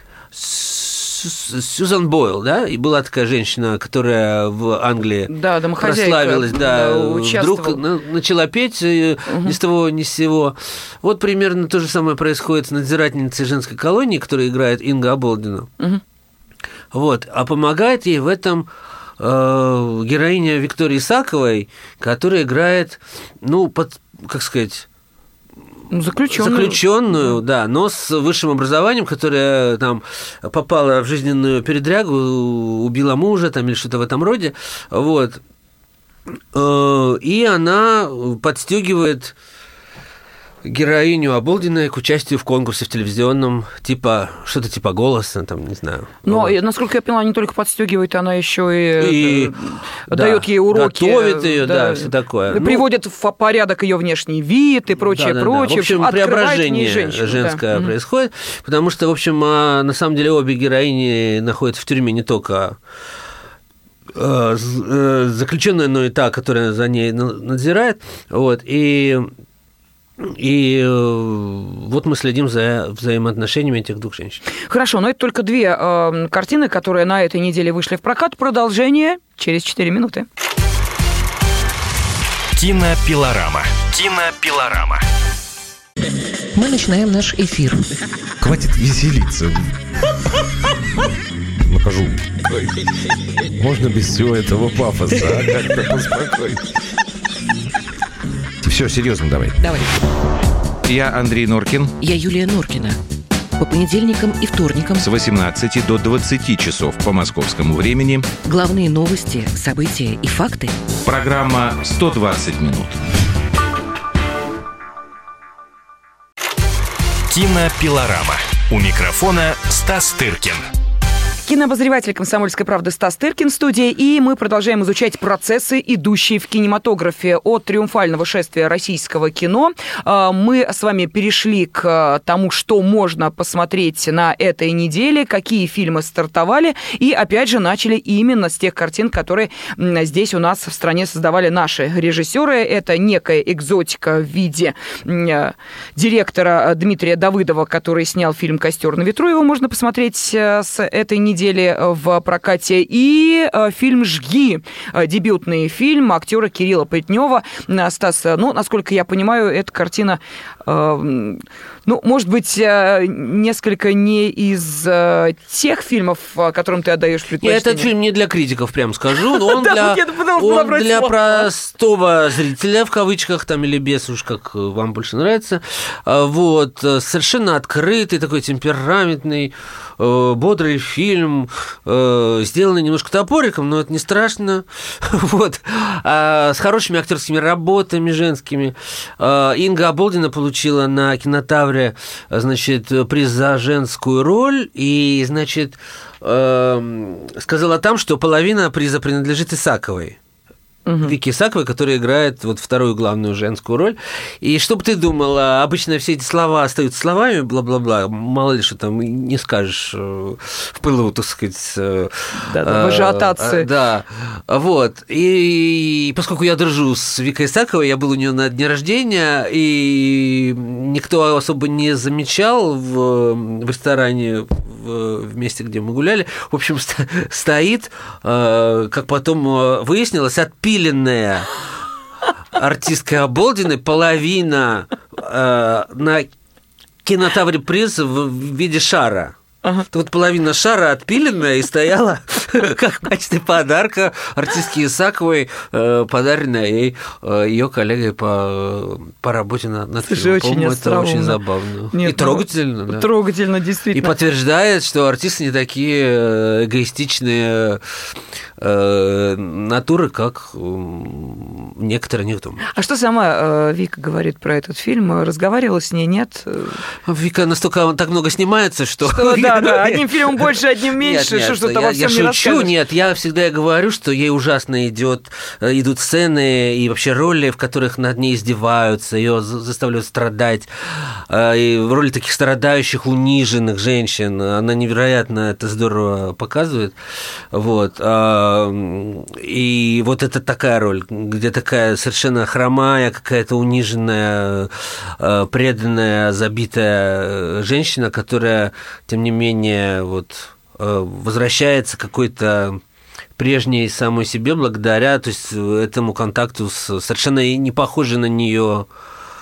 Сьюзан Бойл, да, и была такая женщина, которая в Англии да, прославилась, да, да вдруг начала петь угу. ни с того ни с сего. Вот примерно то же самое происходит с надзирательницей женской колонии, которая играет Инга Аболдина. Угу. Вот, а помогает ей в этом э, героиня Виктории Исаковой, которая играет, ну, под, как сказать ну, заключенную. Заключенную, да, но с высшим образованием, которая там попала в жизненную передрягу, убила мужа там или что-то в этом роде. Вот. Э, и она подстегивает героиню Оболдиной к участию в конкурсе в телевизионном, типа, что-то типа голоса, там, не знаю. Но, вот. насколько я поняла, не только подстегивает, она еще и, и да, дает ей уроки. Готовит ее, да, да все такое. Ну, приводит в порядок ее внешний вид и прочее, да, да, прочее. Да. В общем, преображение женщину, женское да. происходит, потому что, в общем, а, на самом деле обе героини находятся в тюрьме не только э, э, заключенная, но и та, которая за ней надзирает. Вот, и и э, вот мы следим за взаимоотношениями этих двух женщин. Хорошо, но это только две э, картины, которые на этой неделе вышли в прокат. Продолжение через 4 минуты. Кинопилорама. Кинопилорама. Мы начинаем наш эфир. Хватит веселиться. Накажу. Можно без всего этого пафоса, а? Как-то поспокойнее. Все, серьезно давай. Давай. Я Андрей Норкин. Я Юлия Норкина. По понедельникам и вторникам с 18 до 20 часов по московскому времени главные новости, события и факты. Программа «120 минут». Кинопилорама. У микрофона Стас Тыркин. Кинообозреватель «Комсомольской правды» Стас Тыркин в студии, и мы продолжаем изучать процессы, идущие в кинематографе от триумфального шествия российского кино. А, мы с вами перешли к тому, что можно посмотреть на этой неделе, какие фильмы стартовали, и опять же начали именно с тех картин, которые здесь у нас в стране создавали наши режиссеры. Это некая экзотика в виде директора Дмитрия Давыдова, который снял фильм «Костер на ветру». Его можно посмотреть с этой недели недели э, в прокате. И э, фильм «Жги», э, дебютный фильм актера Кирилла Плетнева. Стас, ну, насколько я понимаю, эта картина ну, может быть, э, несколько не из э, тех фильмов, э, которым ты отдаешь предпочтение. Этот фильм не для критиков, прям скажу, он для, он для простого зрителя, в кавычках, там, или без, уж как вам больше нравится. Вот, совершенно открытый, такой темпераментный, бодрый фильм, сделанный немножко топориком, но это не страшно. Вот. А, с хорошими актерскими работами женскими. Инга Аболдина получила на кинотавре Оскаре, значит, приз за женскую роль, и, значит, э, сказала там, что половина приза принадлежит Исаковой угу. Вики Исаковой, которая играет вот вторую главную женскую роль. И что бы ты думала, обычно все эти слова остаются словами, бла-бла-бла, мало ли что там не скажешь э, в пылу, так сказать. Э, да, да, в ажиотации. Э, да, вот. И, и поскольку я дружу с Викой Исаковой, я был у нее на дне рождения, и никто особо не замечал в, в ресторане в, в месте, где мы гуляли. В общем, стоит, как потом выяснилось, отпил усиленная артистка Оболдиной, половина э, на кинотавре приз в виде шара. Ага. Вот половина шара отпиленная и стояла как в качестве подарка артистке Исаковой, э, подаренная ей э, ее коллегой по, по работе над, над фильмом. Очень это очень забавно. Нет, и ну, трогательно. Ну, да. Трогательно, действительно. И подтверждает, что артисты не такие э, эгоистичные э, натуры, как некоторые никто. А что сама э, Вика говорит про этот фильм? Разговаривала с ней, нет? Вика настолько так много снимается, что... Что, да, да, одним фильмом больше, одним меньше, Нет, нет, что я, во всем я не шучу, расскажешь. нет, я всегда говорю, что ей ужасно идет, э, идут сцены и вообще роли, в которых над ней издеваются, ее за- заставляют страдать, э, и в роли таких страдающих, униженных женщин, она невероятно это здорово показывает, вот, а, и вот это такая роль, где такая совершенно хромая, какая-то униженная, э, преданная, забитая э, женщина, которая, тем не менее, вот э, возвращается какой-то прежней самой себе благодаря то есть, этому контакту с совершенно не похожей на нее